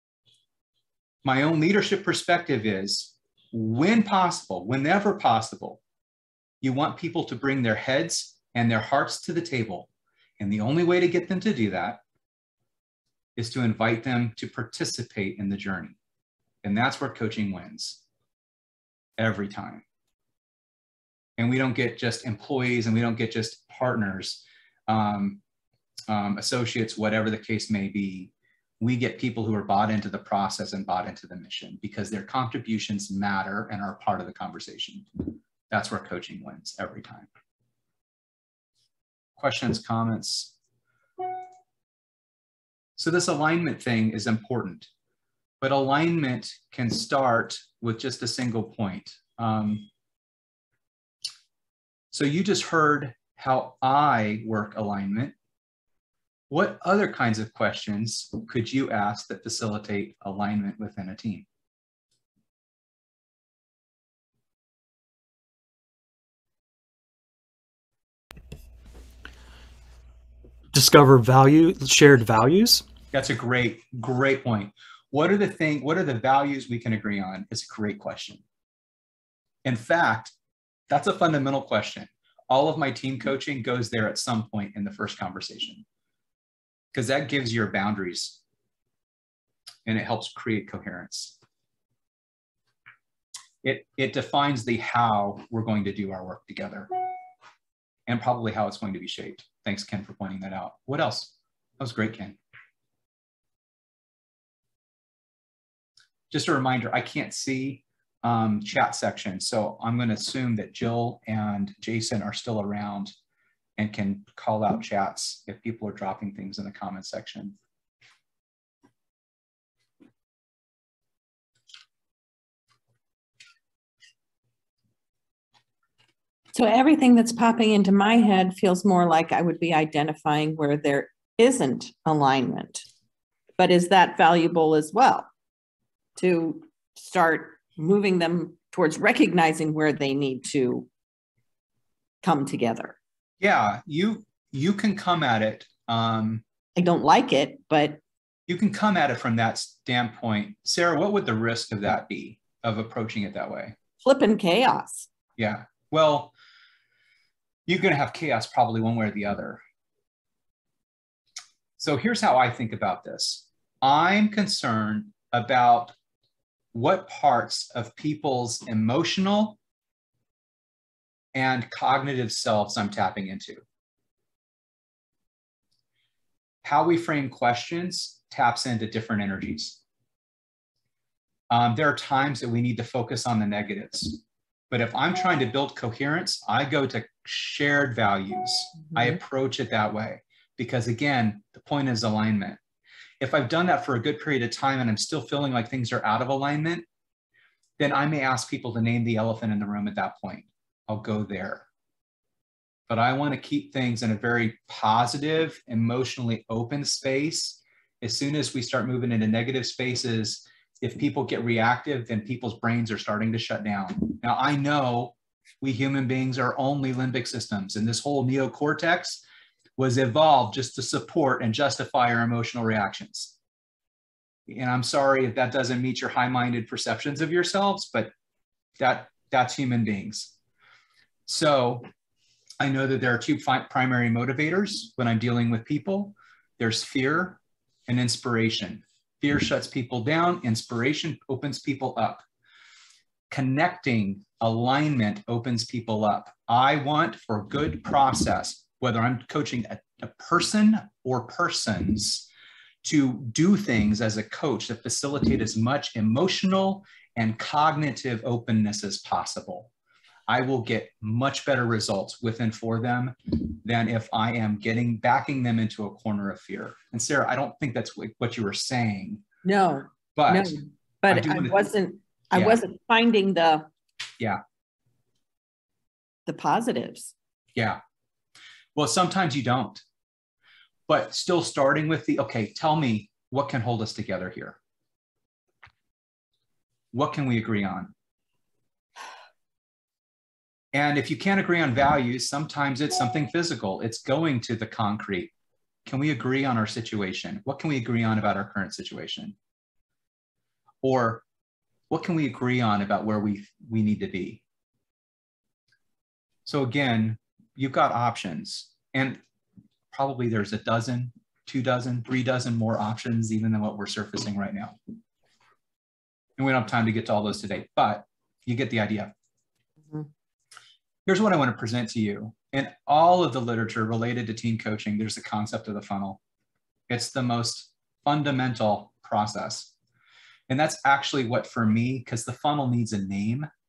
my own leadership perspective is when possible, whenever possible, you want people to bring their heads and their hearts to the table. And the only way to get them to do that is to invite them to participate in the journey. And that's where coaching wins every time. And we don't get just employees and we don't get just partners, um, um, associates, whatever the case may be. We get people who are bought into the process and bought into the mission because their contributions matter and are part of the conversation. That's where coaching wins every time. Questions, comments? So this alignment thing is important, but alignment can start with just a single point. Um, so you just heard how I work alignment. What other kinds of questions could you ask that facilitate alignment within a team? Discover value, shared values. That's a great, great point. What are the thing? What are the values we can agree on? Is a great question. In fact, that's a fundamental question. All of my team coaching goes there at some point in the first conversation because that gives your boundaries and it helps create coherence. It, it defines the how we're going to do our work together and probably how it's going to be shaped. Thanks, Ken, for pointing that out. What else? That was great, Ken. Just a reminder, I can't see um, chat section, so I'm going to assume that Jill and Jason are still around and can call out mm-hmm. chats if people are dropping things in the comment section. So everything that's popping into my head feels more like I would be identifying where there isn't alignment. But is that valuable as well to start moving them towards recognizing where they need to come together? Yeah, you you can come at it. Um, I don't like it, but you can come at it from that standpoint. Sarah, what would the risk of that be of approaching it that way? Flipping chaos. Yeah. Well, you're going to have chaos probably one way or the other. So here's how I think about this I'm concerned about what parts of people's emotional and cognitive selves I'm tapping into. How we frame questions taps into different energies. Um, there are times that we need to focus on the negatives. But if I'm trying to build coherence, I go to shared values. Mm-hmm. I approach it that way because, again, the point is alignment. If I've done that for a good period of time and I'm still feeling like things are out of alignment, then I may ask people to name the elephant in the room at that point. I'll go there. But I want to keep things in a very positive, emotionally open space. As soon as we start moving into negative spaces, if people get reactive, then people's brains are starting to shut down. Now, I know we human beings are only limbic systems, and this whole neocortex was evolved just to support and justify our emotional reactions. And I'm sorry if that doesn't meet your high-minded perceptions of yourselves, but that that's human beings. So I know that there are two primary motivators when I'm dealing with people. There's fear and inspiration. Fear shuts people down, inspiration opens people up. Connecting alignment opens people up. I want for good process, whether I'm coaching a, a person or persons, to do things as a coach that facilitate as much emotional and cognitive openness as possible. I will get much better results within for them than if I am getting backing them into a corner of fear. And Sarah, I don't think that's what you were saying. No, but no, but I, I wasn't. I yeah. wasn't finding the. Yeah. The positives. Yeah. Well, sometimes you don't, but still starting with the okay. Tell me what can hold us together here. What can we agree on? And if you can't agree on values, sometimes it's something physical. It's going to the concrete. Can we agree on our situation? What can we agree on about our current situation? Or What can we agree on about where we, we need to be? So again, you've got options and probably there's a dozen, two dozen, three dozen more options even than what we're surfacing right now. And we don't have time to get to all those today, but you get the idea. Mm -hmm. Here's what I want to present to you. In all of the literature related to team coaching, there's the concept of the funnel. It's the most fundamental process. And that's actually what for me, because the funnel needs a name